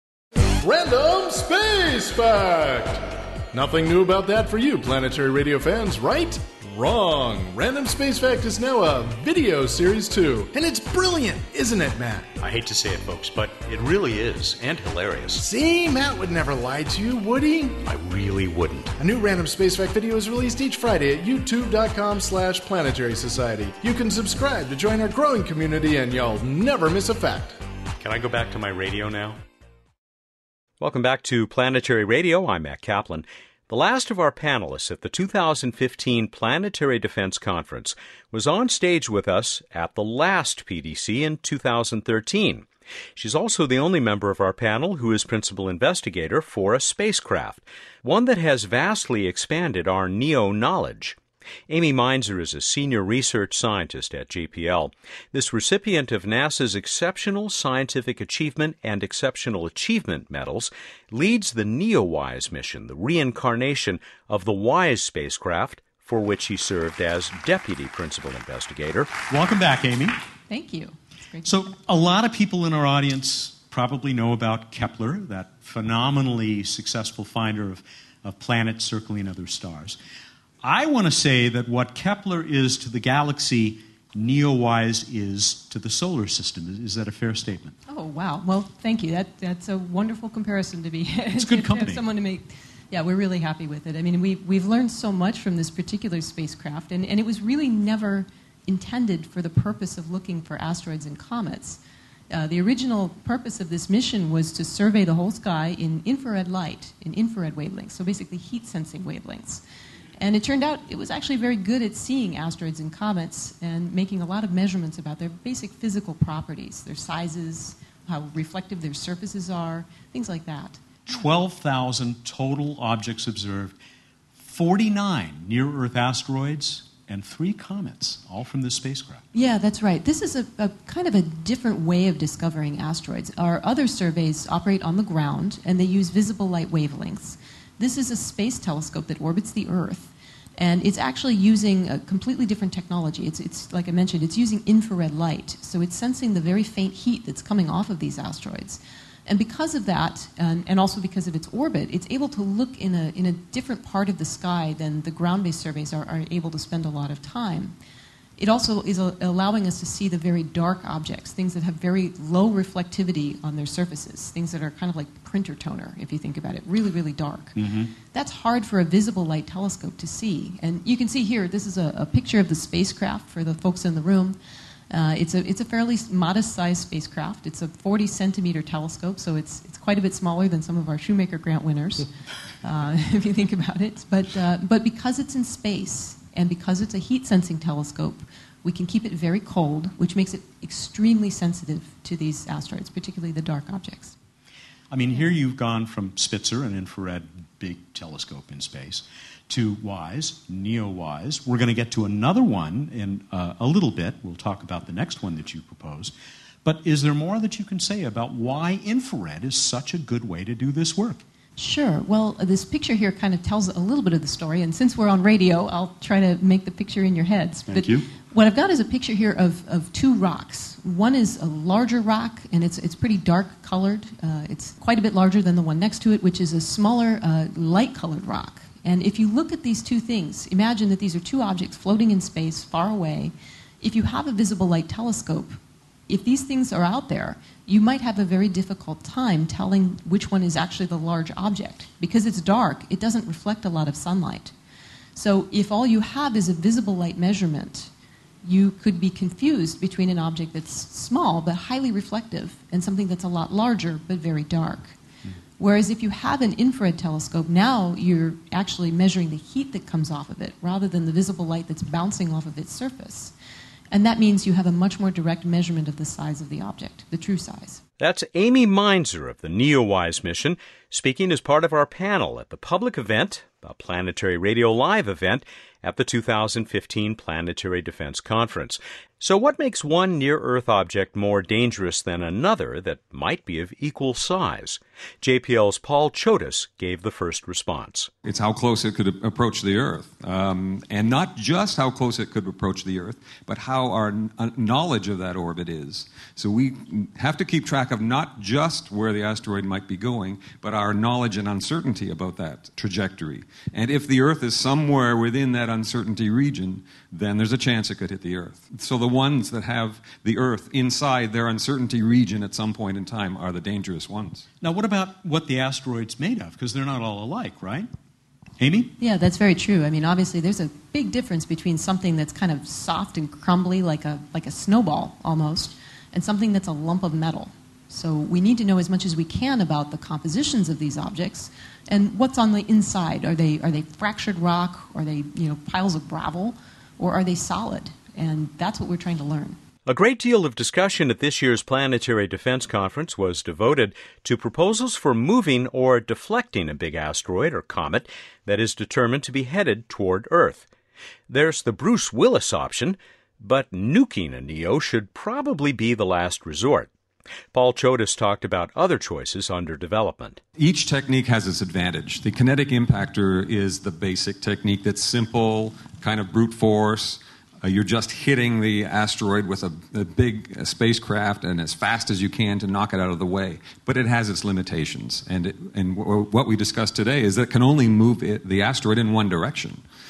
Random Space Fact! Nothing new about that for you, Planetary Radio fans, right? Wrong. Random Space Fact is now a video series too. And it's brilliant, isn't it, Matt? I hate to say it, folks, but it really is, and hilarious. See, Matt would never lie to you, would he? I really wouldn't. A new Random Space Fact video is released each Friday at youtube.com slash planetary society. You can subscribe to join our growing community and you'll never miss a fact. Can I go back to my radio now? Welcome back to Planetary Radio. I'm Matt Kaplan. The last of our panelists at the 2015 Planetary Defense Conference was on stage with us at the last PDC in 2013. She's also the only member of our panel who is principal investigator for a spacecraft, one that has vastly expanded our NEO knowledge. Amy Mainzer is a senior research scientist at JPL. This recipient of NASA's Exceptional Scientific Achievement and Exceptional Achievement medals leads the NEOWISE mission, the reincarnation of the WISE spacecraft, for which he served as deputy principal investigator. Welcome back, Amy. Thank you. So, a lot of people in our audience probably know about Kepler, that phenomenally successful finder of, of planets circling other stars. I want to say that what Kepler is to the galaxy, NEOWISE is to the solar system. Is that a fair statement? Oh, wow. Well, thank you. That, that's a wonderful comparison to be. It's good company. someone to make. Yeah, we're really happy with it. I mean, we've, we've learned so much from this particular spacecraft, and, and it was really never intended for the purpose of looking for asteroids and comets. Uh, the original purpose of this mission was to survey the whole sky in infrared light, in infrared wavelengths, so basically heat sensing wavelengths. And it turned out it was actually very good at seeing asteroids and comets and making a lot of measurements about their basic physical properties, their sizes, how reflective their surfaces are, things like that. 12,000 total objects observed, 49 near Earth asteroids, and three comets, all from this spacecraft. Yeah, that's right. This is a, a, kind of a different way of discovering asteroids. Our other surveys operate on the ground and they use visible light wavelengths. This is a space telescope that orbits the Earth. And it's actually using a completely different technology. It's, it's, like I mentioned, it's using infrared light. So it's sensing the very faint heat that's coming off of these asteroids. And because of that, and, and, also because of its orbit, it's able to look in a, in a different part of the sky than the ground based surveys are, are, able to spend a lot of time. It also is a, allowing us to see the very dark objects, things that have very low reflectivity on their surfaces, things that are kind of like printer toner, if you think about it, really, really dark. Mm-hmm. That's hard for a visible light telescope to see. And you can see here, this is a, a picture of the spacecraft for the folks in the room. Uh, it's, a, it's a fairly modest sized spacecraft. It's a 40 centimeter telescope, so it's, it's quite a bit smaller than some of our Shoemaker grant winners, uh, if you think about it. But, uh, but because it's in space and because it's a heat sensing telescope, we can keep it very cold, which makes it extremely sensitive to these asteroids, particularly the dark objects. I mean, here you've gone from Spitzer, an infrared big telescope in space, to WISE, NEOWISE. We're going to get to another one in uh, a little bit. We'll talk about the next one that you propose. But is there more that you can say about why infrared is such a good way to do this work? Sure. Well, this picture here kind of tells a little bit of the story, and since we're on radio, I'll try to make the picture in your heads. Thank but you. What I've got is a picture here of, of two rocks. One is a larger rock, and it's, it's pretty dark colored. Uh, it's quite a bit larger than the one next to it, which is a smaller, uh, light colored rock. And if you look at these two things, imagine that these are two objects floating in space far away. If you have a visible light telescope, if these things are out there, you might have a very difficult time telling which one is actually the large object. Because it's dark, it doesn't reflect a lot of sunlight. So if all you have is a visible light measurement, you could be confused between an object that's small but highly reflective and something that's a lot larger but very dark. Whereas if you have an infrared telescope, now you're actually measuring the heat that comes off of it rather than the visible light that's bouncing off of its surface. And that means you have a much more direct measurement of the size of the object, the true size. That's Amy Mainzer of the NEOWISE mission speaking as part of our panel at the public event, a Planetary Radio Live event at the 2015 Planetary Defense Conference. So, what makes one near Earth object more dangerous than another that might be of equal size? JPL's Paul Chodas gave the first response. It's how close it could approach the Earth. Um, and not just how close it could approach the Earth, but how our uh, knowledge of that orbit is. So, we have to keep track of not just where the asteroid might be going, but our knowledge and uncertainty about that trajectory. And if the Earth is somewhere within that uncertainty region, then there's a chance it could hit the Earth. So, the the ones that have the Earth inside their uncertainty region at some point in time are the dangerous ones. Now, what about what the asteroid's made of? Because they're not all alike, right? Amy? Yeah, that's very true. I mean, obviously, there's a big difference between something that's kind of soft and crumbly, like a, like a snowball almost, and something that's a lump of metal. So we need to know as much as we can about the compositions of these objects and what's on the inside. Are they, are they fractured rock? Are they you know, piles of gravel? Or are they solid? And that's what we're trying to learn. A great deal of discussion at this year's Planetary Defense Conference was devoted to proposals for moving or deflecting a big asteroid or comet that is determined to be headed toward Earth. There's the Bruce Willis option, but nuking a NEO should probably be the last resort. Paul Chodas talked about other choices under development. Each technique has its advantage. The kinetic impactor is the basic technique that's simple, kind of brute force uh, you're just hitting the asteroid with a, a big uh, spacecraft and as fast as you can to knock it out of the way. But it has its limitations. And, it, and w- what we discussed today is that it can only move it, the asteroid in one direction.